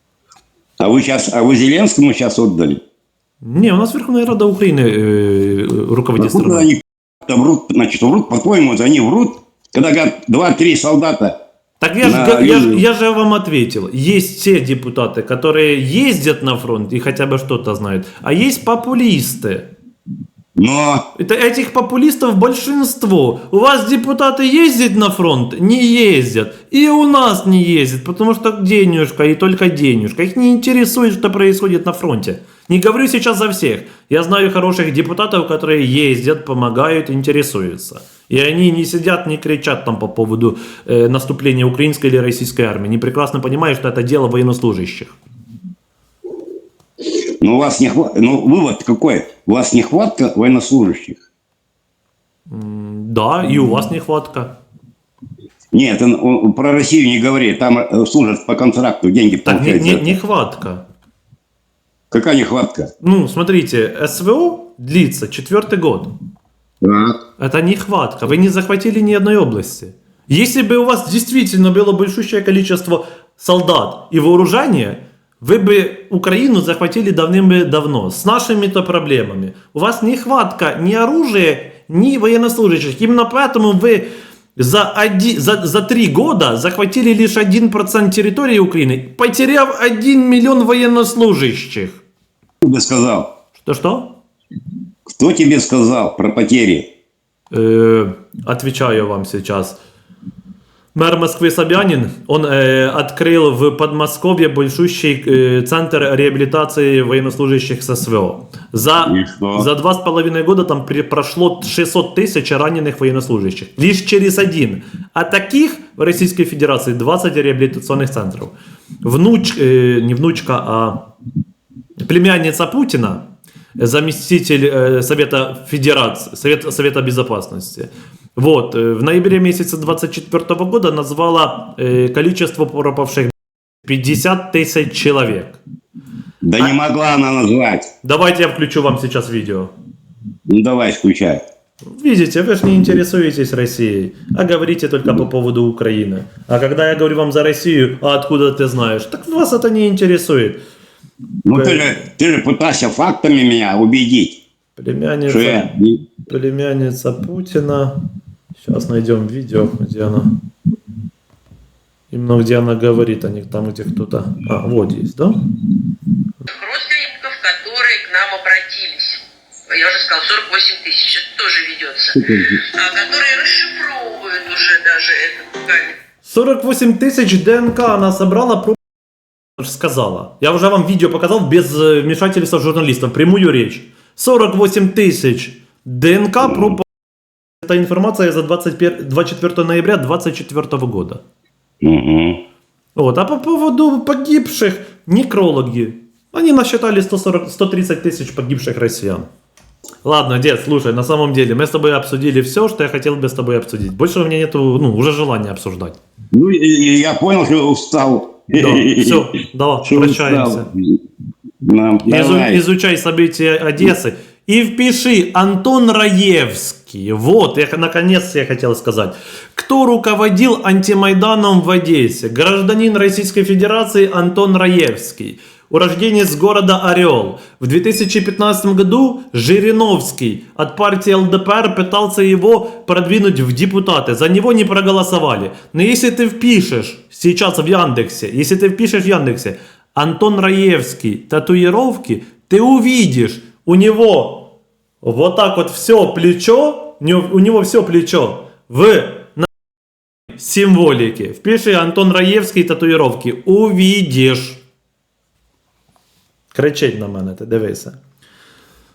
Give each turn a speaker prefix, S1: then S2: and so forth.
S1: А вы сейчас, а вы Зеленскому сейчас отдали?
S2: Не, у нас Верховная Рада Украины э, руководит
S1: Откуда
S2: страной.
S1: они депутаты врут, значит, врут, по-твоему, они врут, когда говорят, два-три солдата
S2: Так я же,
S1: На
S2: га- я, я же вам ответил. Есть те депутаты, которые ездят на фронт и хотя бы что-то знают, а есть популисты.
S1: Но
S2: Это этих популистов большинство. У вас депутаты ездят на фронт? Не ездят. И у нас не ездят, потому что денежка и только денежка. Их не интересует, что происходит на фронте. Не говорю сейчас за всех. Я знаю хороших депутатов, которые ездят, помогают, интересуются. И они не сидят, не кричат там по поводу э, наступления украинской или российской армии. Они прекрасно понимают, что это дело военнослужащих.
S1: Ну, у вас не хва- ну, вывод какой? У вас нехватка военнослужащих?
S2: Да, и у вас нехватка.
S1: Нет, он- он про Россию не говори. Там э, служат по контракту, деньги
S2: Так, не,
S1: получают.
S2: не-
S1: это.
S2: нехватка.
S1: Какая нехватка?
S2: Ну, смотрите, СВО длится четвертый год.
S1: Так.
S2: Это нехватка. Вы не захватили ни одной области. Если бы у вас действительно было большущее количество солдат и вооружения, вы бы Украину захватили давным-давно. С нашими-то проблемами. У вас нехватка ни оружия, ни военнослужащих. Именно поэтому вы за, оди- за, за три года захватили лишь 1% территории Украины, потеряв 1 миллион военнослужащих.
S1: Кто тебе сказал?
S2: Что-что?
S1: Кто тебе сказал про потери?
S2: Э, отвечаю вам сейчас. Мэр Москвы Собянин, он э, открыл в Подмосковье большущий э, центр реабилитации военнослужащих с СВО. За, за два с половиной года там при- прошло 600 тысяч раненых военнослужащих. Лишь через один. А таких в Российской Федерации 20 реабилитационных центров. Внуч, э, не внучка, а племянница Путина, заместитель э, Совета Федерации, Совет, Совета Безопасности, вот, э, в ноябре месяце 24 года назвала э, количество пропавших 50 тысяч человек.
S1: Да
S2: А-
S1: не могла она назвать.
S2: Давайте я включу вам сейчас видео.
S1: Ну давай, включай.
S2: Видите, вы же не интересуетесь Россией, а говорите только по поводу Украины. А когда я говорю вам за Россию, а откуда ты знаешь, так вас это не интересует.
S1: Ну ты же, ты же пытался фактами меня убедить,
S2: Племянница...
S1: что я...
S2: Племянница Путина. Сейчас найдем видео, где она. Именно где она говорит, а не там, где кто-то. А, вот есть, да?
S3: родственников, которые к нам обратились. Я уже сказал, 48 тысяч, это тоже ведется. А, которые расшифровывают уже даже этот камень.
S2: 48 тысяч ДНК она собрала про... сказала. Я уже вам видео показал без э, вмешательства журналистов, прямую речь. 48 тысяч ДНК про... Это информация за 21, 24 ноября 24 года.
S1: Мгм.
S2: Вот. А по поводу погибших, некрологи. Они насчитали 140, 130 тысяч погибших россиян. Ладно, дед, слушай, на самом деле, мы с тобой обсудили все, что я хотел бы с тобой обсудить. Больше у меня нету, ну, уже желания обсуждать.
S1: Ну, я понял, что устал.
S2: Да, все, давай, прощаемся.
S1: Ну,
S2: Изу- изучай события Одессы и впиши Антон Раевский. Вот, я наконец я хотел сказать. Кто руководил антимайданом в Одессе? Гражданин Российской Федерации Антон Раевский. Урожденец города Орел. В 2015 году Жириновский от партии ЛДПР пытался его продвинуть в депутаты. За него не проголосовали. Но если ты впишешь сейчас в Яндексе, если ты впишешь в Яндексе Антон Раевский татуировки, ты увидишь у него вот так вот все плечо, у него, все плечо в символике. Впиши Антон Раевский татуировки, увидишь. Кричить на мене, ти дивися.